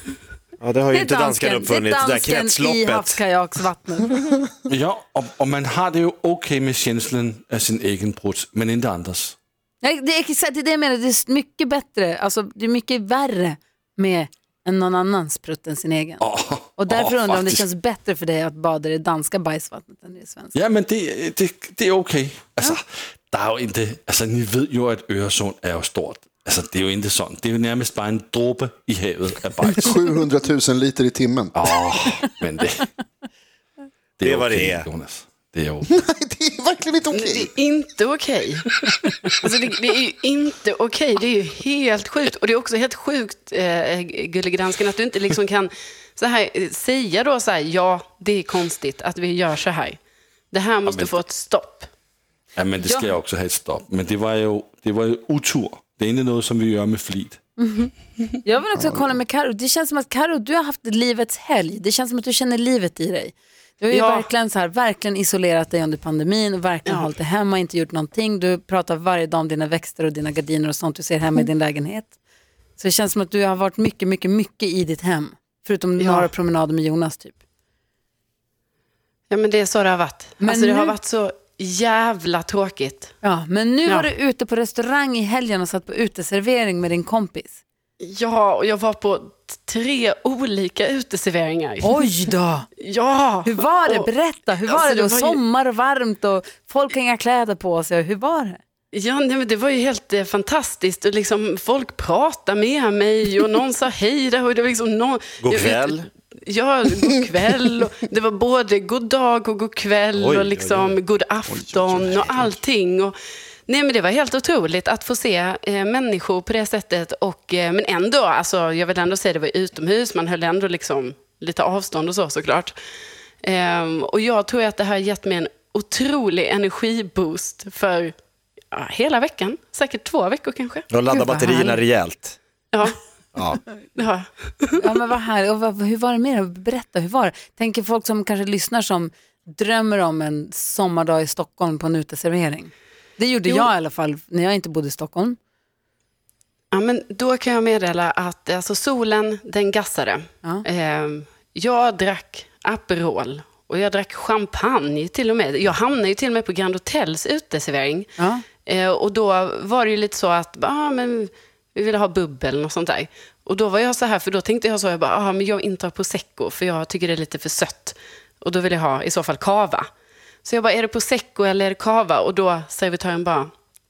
Ja, det har ju är inte danskarna dansken- uppfunnit, det, där dansken i kretsloppet. havskajaksvattnet. Ja, och, och man har det ju okej med känslan av sin egen prutt, men inte andras. Nej, det, är exakt det jag menar, det är mycket bättre, alltså det är mycket värre med än någon annans prutt än sin egen. Ah. Och därför undrar ja, jag om det faktiskt. känns bättre för dig att bada i det danska bajsvattnet än i det svenska. Ja, men det, det, det är okej. Altså, der er jo ikke, altså, ni ved jo, at Øresund er jo stort. Altså, det er jo ikke sådan. Det er jo nærmest bare en dråbe i havet af bajs. 700 000 liter i timmen. Åh, men det... Det er, var hvad det er. Jonas. Det er jo... Nej, det är verkligen inte okej. Mm, Det är inte okej. Alltså det, det är ju inte okej. Det är ju helt sjukt. Och det är också helt sjukt, eh, Gullegransken, att du inte liksom kan så här, eh, säga då så här, ja, det är konstigt att vi gör så här. Det här måste men- få ett stopp. Ja, men det skal Ja. jeg også have et stop. Men det var jo, det var jo utur. Det er ikke noget, som vi gør med flit. Jag vill också kolla med Karo. det känns som att Karo, du har haft livets helg. Det känns som att du känner livet i dig. Du har ju Ja. verkligen, så här, verkligen isolerat dig under pandemin och verkligen Ja. hållit dig hemma, inte gjort någonting. Du pratar varje dag om dina växter och dina gardiner och sånt du ser Mm. hemma i din lägenhet. Så det känns som att du har varit mycket, mycket, mycket i ditt hem. Förutom Ja. några promenader med Jonas typ. Ja, men det är så det har varit. Men alltså, det har nu- varit så jävla tråkigt. Ja, men nu Ja. var du ute på restaurang i helgen och satt på uteservering med din kompis. Ja, och jag var på t- tre olika uteserveringar. Oj då! Ja! Hur var det? Och- Berätta. Hur var Alltså, det? det då? var ju- Sommar och varmt och folk har inga kläder på sig. Hur var det? Ja, nej, men det var ju helt eh, fantastiskt. Och liksom, folk pratade med mig och någon sa hej då. Och det var liksom någon, God jag vet- kväll. Ja, god kväll. Och det var både god dag och god kväll Oj, oj, och oj. liksom god afton och allting. Och, nej, men det var helt otroligt att få se eh, människor på det sättet. Och, eh, men ändå, alltså, jag vill ändå säga det var utomhus. Man höll ändå liksom lite avstånd och så såklart. Ehm, och jag tror att det här har gett mig en otrolig energiboost för ja, hela veckan. Säkert två veckor kanske. Jag laddar Gud, vad batterierna härligt. rejält. Ja. Ja. ja. Ja, men vad här, och vad, hur var det med det? Berätta, hur var det? Tänker folk som kanske lyssnar som drömmer om en sommardag i Stockholm på en uteservering. Det gjorde Jo. jag i alla fall när jag inte bodde i Stockholm. Ja, men då kan jag meddela att alltså, solen, den gassade. Ja. Ehm, jag drack Aperol och jag drack champagne till och med. Jag hamnade ju till och med på Grand Hotels uteservering. Ja. Eh, och då var det ju lite så att, ah, men vi ville ha bubbel och sånt där. Och då var jag så här, för då tänkte jag så, jag bara, ah, men jag inte har prosecco för jag tycker det är lite för sött. Och då vill jag ha i så fall cava. Så jag bara, är det prosecco eller är det cava? Och då servitören bara,